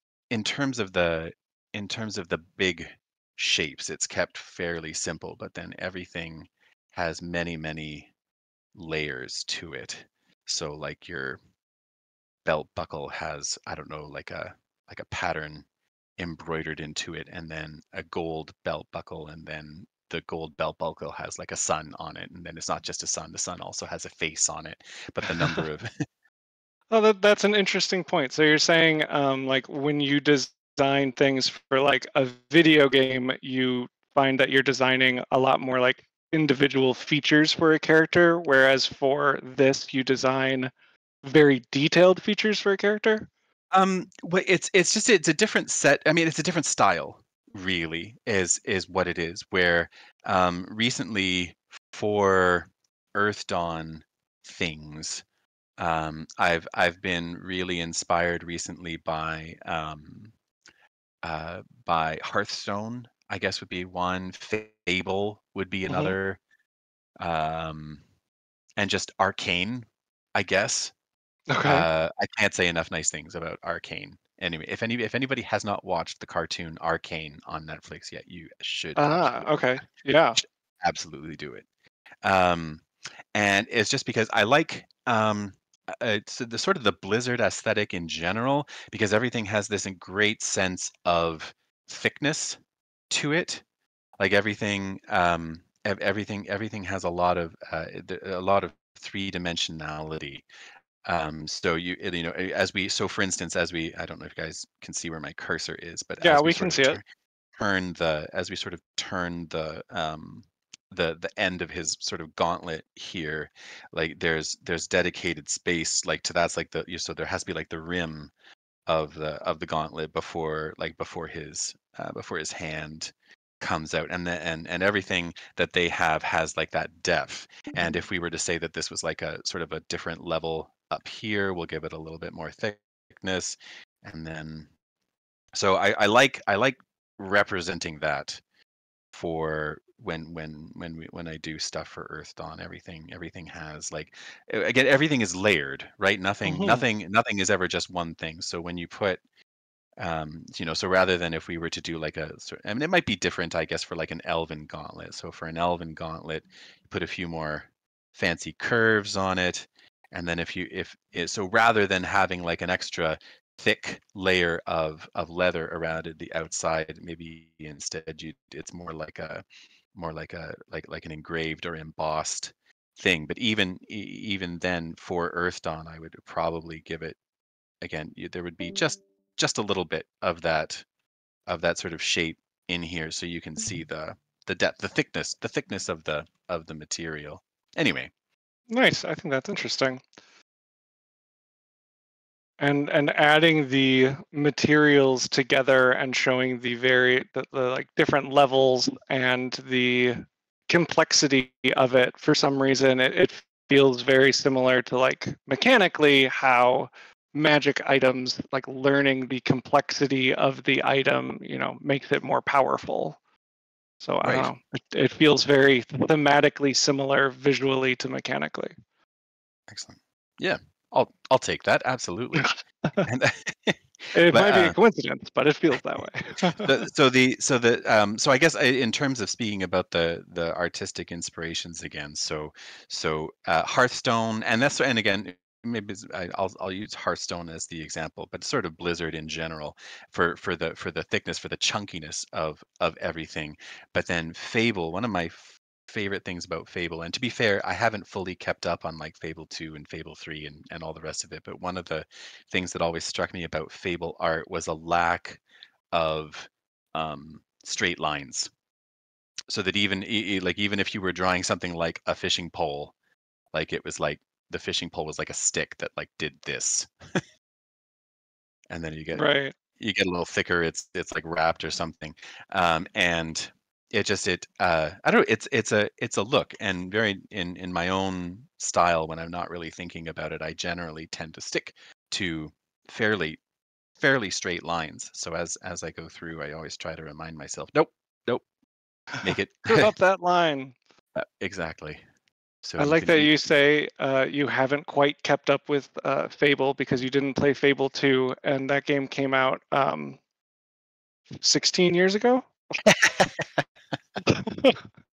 in terms of the in terms of the big shapes, it's kept fairly simple, but then everything has many, many layers to it. So like your belt buckle has, I don't know, like a like a pattern embroidered into it and then a gold belt buckle and then the gold belt buckle has like a sun on it and then it's not just a sun the sun also has a face on it but the number of Oh, that, that's an interesting point. So you're saying, um, like, when you design things for like a video game, you find that you're designing a lot more like individual features for a character, whereas for this, you design very detailed features for a character. Um, it's it's just it's a different set. I mean, it's a different style, really, is is what it is. Where um, recently for Earth Dawn things, um, I've I've been really inspired recently by um, uh, by Hearthstone. I guess would be one. Fable would be Mhm. another. Um, and just Arcane, I guess. Okay. Uh, I can't say enough nice things about Arcane. Anyway, if any if anybody has not watched the cartoon Arcane on Netflix yet, you should ah, it. okay. Yeah. absolutely do it. Um, and it's just because I like um, uh, it's the sort of the Blizzard aesthetic in general because everything has this great sense of thickness to it. Like everything, um, ev- everything, everything has a lot of uh, a lot of three dimensionality. Um, so you you know as we so for instance as we I don't know if you guys can see where my cursor is, but Yeah, as we sort can of see it. turn the as we sort of turn the um the the end of his sort of gauntlet here like there's there's dedicated space like to that's like the you so there has to be like the rim of the of the gauntlet before like before his uh, before his hand comes out and then and and everything that they have has like that depth. And if we were to say that this was like a sort of a different level up here we'll give it a little bit more thickness and then so i i like i like representing that for when when when we when I do stuff for Earth Dawn, everything everything has like again everything is layered, right? Nothing Mhm. nothing nothing is ever just one thing. So when you put um you know so rather than if we were to do like a I mean it might be different I guess for like an elven gauntlet. So for an elven gauntlet, you put a few more fancy curves on it and then if you if it, so rather than having like an extra thick layer of of leather around it the outside maybe instead you it's more like a more like a like like an engraved or embossed thing but even even then for earth dawn i would probably give it again you, there would be just mm. just a little bit of that of that sort of shape in here so you can see mm-hmm. the the depth the thickness the thickness of the of the material anyway Nice. I think that's interesting. And and adding the materials together and showing the very the, the like different levels and the complexity of it for some reason it, it feels very similar to like mechanically how magic items like learning the complexity of the item you know makes it more powerful so I don't know. It, it feels very thematically similar visually to mechanically. excellent yeah i'll i'll take that absolutely and, It But, might be uh, a coincidence, but it feels that way. so the so the um so i guess I, in terms of speaking about the the artistic inspirations again so so uh, hearthstone and that's and again maybe I- I'll I'll use Hearthstone as the example, but sort of Blizzard in general for for the for the thickness for the chunkiness of of everything. But then Fable, one of my favorite things about Fable, and to be fair, I haven't fully kept up on like Fable 2 and Fable 3 and and all the rest of it, but one of the things that always struck me about Fable art was a lack of um straight lines. So that even like even if you were drawing something like a fishing pole, like it was like the fishing pole was like a stick that like did this and then you get right. you get a little thicker it's it's like wrapped or something um and it just it uh i don't know it's it's a it's a look and very in in my own style when i'm not really thinking about it i generally tend to stick to fairly fairly straight lines so as as i go through i always try to remind myself nope nope make it Give up that line. Uh, exactly so I like that you say uh, you haven't quite kept up with uh, Fable because you didn't play Fable 2, and that game came out um, 16 years ago.